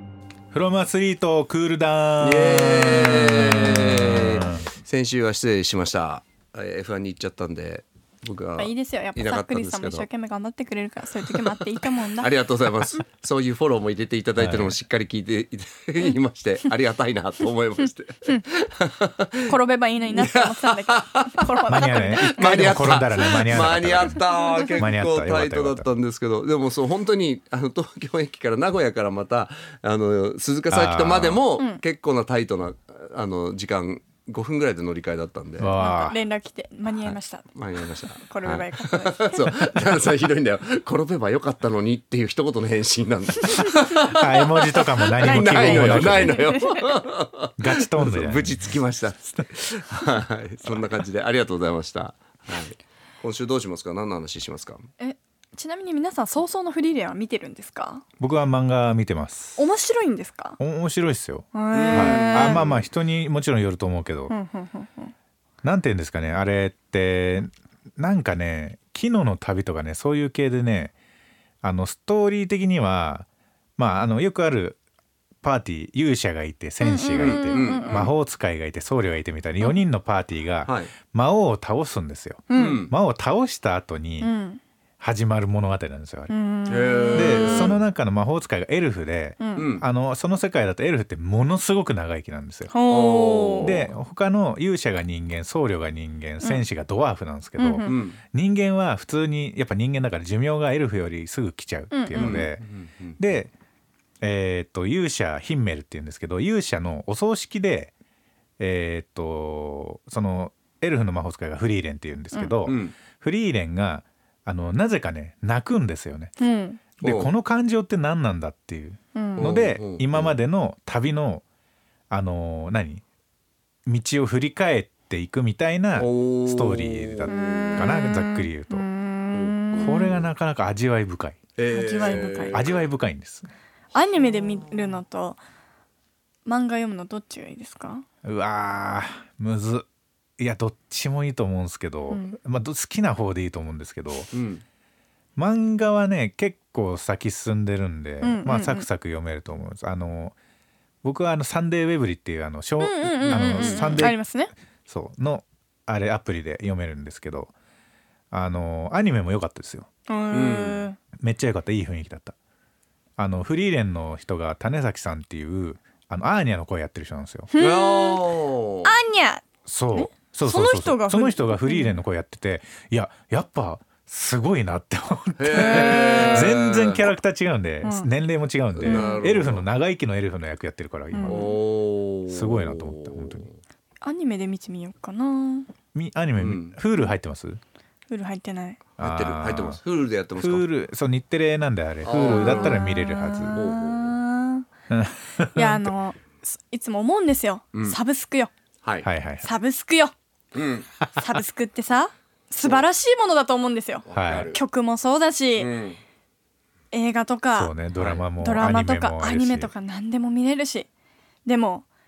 フロムアスリートクールダウインエーイ先週は失礼しましたえー F1 に行っちゃったんで僕はあいいですよやっぱいなさかっっくたんりでさすけんもど一生懸命頑張ってくれるからそういう時もあっていいと思うんだありがとうございますそういうフォローも入れていただいてるのもしっかり聞いていいましてありがたいなと思いま して転べばいいのになって思ってたんだけど 転ば間なにか合わったない間にねみたい合った転んだらね間に合間わなかったに合った結間に合った構よかったタイトだったんですけどでもそう本当にあの東京駅から名古屋からまたあの鈴鹿サーキットまでも結構なタイトなあの時間5分ぐらいで乗り換えだったんでなわ連絡来て間に合いました、間に合いました転べばよかったで す、そう、ダンさんひどいんだよ。転べばよかったのにっていう一言の返信なんだ。ああ絵文字とかも何も記ない号のもなよ、くないのよ。ガチトンズやね無事つきました。つってはい、そんな感じでありがとうございました。はい、今週どうしますか、何の話しますか。えちなみに皆さん早々のフリーレンは見てるんですか僕は漫画見てます面白いんですかお面白いっすよへーはい、あまあまあ人にもちろんよると思うけど、なんて言うんですかねあれってなんかね「昨日の旅」とかねそういう系でねあのストーリー的にはまああのよくあるパーティー勇者がいて戦士がいて、ううんんうん魔法使いがいて僧侶がいてみたいな4人のパーティーがはい。魔王を倒すんですよ。ううんん。魔王を倒した後にうん始まる物語なんですよあうれ。んでその中中の魔法使いがエルフで、ううんん。あのその世界だとエルフってものすごく長生きなんですよ。ほうで他の勇者が人間僧侶が人間戦士がドワーフなんですけど、うんうんうん。人間は普通にやっぱ人間だから寿命がエルフよりすぐ来ちゃうっていううのんで、うんで、えーっと勇者ヒンメルっていうんですけど勇者のお葬式でえーっとそのエルフの魔法使いがフリーレンっていうんですけど、うん。フリーレンがあのなぜかね泣くんですよね。うんでおうこの感情って何なんだっていううんおのでうんうん今までの旅のあのー何道を振り返っていくみたいなかおストーリーだったなざっくり言うとうんこれがなかなか味わい深い味わい深い味わい深いんですアニメで見るのと漫画読むのどっちがいいですかうわーむずっいやどっちもいいと思うんですけど、うんまあ、ど好きな方でいいと思うんですけどうん。漫画はね結構先進んでるんで、うんうんうんまあ、サクサク読めると思うんですあの僕はあの「サンデーウェブリ」っていうあの小うあんうんうんうんのサンうんデーありますねそうのあれアプリで読めるんですけどあのアニメも良かったですようんめっちゃ良かったいい雰囲気だったあのフリーレンの人が種崎さんっていうあのアーニャの声やってる人なんですようんおーアンニャそうえそうそうそうその人がその人がフリーレンの声やってていややっぱすごいなって思ってへー全然キャラクター違うんで、うん年齢も違うんで、なるほどエルフの長生きのエルフの役やってるから今、おーすごいなと思った本当にアニメで見てみようかなみアニメ、うフん Hulu 入ってますフル入ってない入ってるあー入ってます。フルでやってますか。 Hulu そう日テレなんであれあー Hulu だったら見れるはずずいやあのすいつも思うんですよ、うんサブスクよはい。はいはいサブスクようん。サブスクっ てさ素晴らしいものだと思うんですよはいわかる曲もそうだし、うん。映画とそうか、ねドラマもドラマとかあアるしニメとか何でも見れるしでも